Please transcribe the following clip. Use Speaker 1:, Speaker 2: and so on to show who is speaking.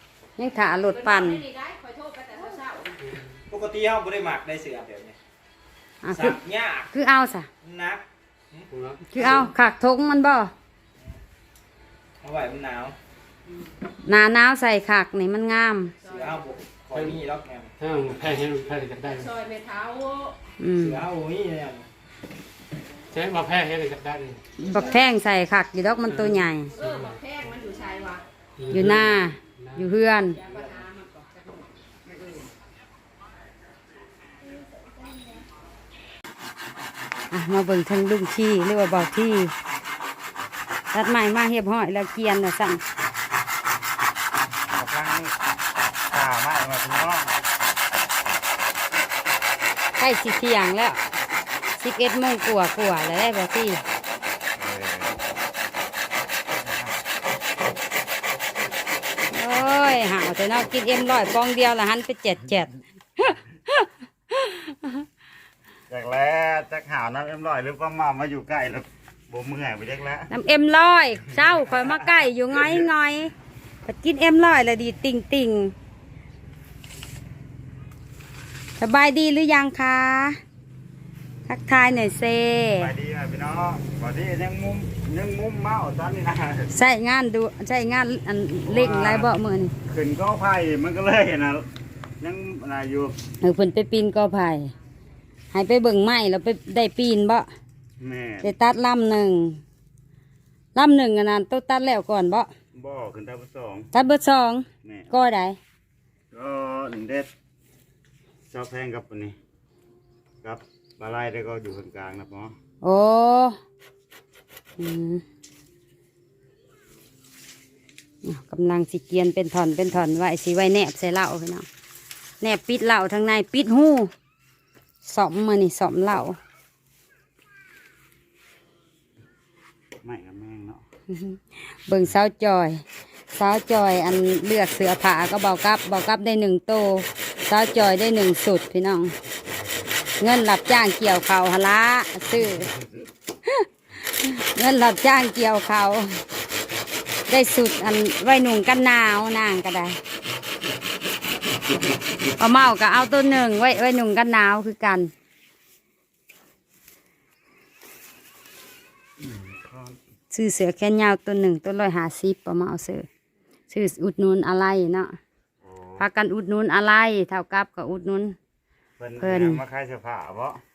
Speaker 1: ยังถาหลุดปั่น
Speaker 2: กติเขาไม่ได้หมักได้เสือแบบนี้
Speaker 1: อะ
Speaker 2: สั
Speaker 1: คือก
Speaker 2: ยาก
Speaker 1: คือเอาซะ
Speaker 2: นัก
Speaker 3: หัว
Speaker 1: คือเอาขากทงมันบ่
Speaker 2: เอาไว้มันหนาว
Speaker 1: หนาหนาวใส่ขากนี่มันงาม
Speaker 2: เสือเอาบุกคอยมีล็อกแอม
Speaker 3: ถ้าแพ้ให้แพ้จะได้
Speaker 4: ๆซอยเมท้า
Speaker 1: อืม
Speaker 2: เสือเอาบุมีเนี่ย
Speaker 3: ใช่มาแพ้ให้จะได้
Speaker 1: บักแพงใส่ขากอยู่ดอกมันตัวใหญ่
Speaker 4: เออบอกแพงมันอยู่ชายวะ
Speaker 1: อยู่หน้า อยู่เฮือน
Speaker 4: ยาปัญหามันก็จะหมด
Speaker 1: อะมาเบิ่งทางลุงที่หรือว่าเบาที่ตัดไม้มาเรียบร้อยแล้วเกียนนะสั่ง
Speaker 2: กำลังตามากมาพี่น้อง
Speaker 1: ใกล้สิเที่ยงแล้วสิบเอ็ดโมงกว่ากว่าแล้วได้เบาที่โอ้ยหาวแต่เนอกกินเอ็มร้อยปองเดียวละหันไปเจ็ดเจ็ด
Speaker 5: จากแล้ว จากหาวน้ำเอ็มลอยหรือว่ามามาอยู่ใกล้แล้วบ่เมื่อยไปจากแล้ว
Speaker 1: น้ำเอ็มร้อยเช้าคอยมาใกล้อยู่ไงไงก็กินเอ็มร้อยเลยดีติ่งติ่งสบายดีหรือยังคะทักทายหน่อยเซ
Speaker 5: ไปดีไหมพี่น้องบอดียังมุมยังมุมเมาตอนนี้นะ
Speaker 1: ใช่งานดูใช่งานอันเล่งไรเบามือนี่
Speaker 5: ขึ้นก็ไผ่มันก็เลยนะยังอะไรอยู่
Speaker 1: เออเพิ่นไปปีนกอไผ่ ให้ไปเบิ่งไม้แล้วไปได้ปีนบ่
Speaker 5: แม่
Speaker 1: ได้ตัดลำหนึ่งลำหนึ่งอันนั้นต้องตัดแล้วก่อนบ่
Speaker 5: บ่อขึ้นทับสอง
Speaker 1: ตัดเบิดสอง
Speaker 5: แม่
Speaker 1: ก็ได้
Speaker 5: ก็หนึ่งเด็ดชอบแพงกับอันนี้กับปลาไหลได้ก็อยู่กลางๆนะพ่อ
Speaker 1: โอ้อืมอะกำลังสิเกียนเป็นถอนเป็นถอนไว้สิไว้แนบใส่เหล้าพี่น้องแนบปิดเหล้าทางในปิดหู สอมมือนี่สอมเหล้า
Speaker 5: ไม่กับแม่งเนาะ
Speaker 1: เบิ่งสาวจอยสาวจอยอันเลือกเสื้อผ้าก็เบากับเบากับได้หนึ่งโตสาวจอยได้หนึ่งสุดพี่น้อง เงินรับจ้างเกี่ยวเขาวหนละซื้อเงินรับจ้างเกี่ยวเขาวได้สุดอันไว้หนุ่งกันหนาวนางก็ได้ เอาเมาก็เอาตัวหนึ่งไว้ไว้หนุ่งกันหนาวคือกันซื้อเสือแขนยาวตัวหนึ่งตัวร้อยห้าสิบประมาณเอาซื้อซื้ออุดหนุนอะไรเนาะพากันอุดหนุนอะไรเท่ากับกับอุดหนุน
Speaker 5: เพิ่น
Speaker 1: เพิ่น
Speaker 5: มาขายเสื้อผ้าเพราะ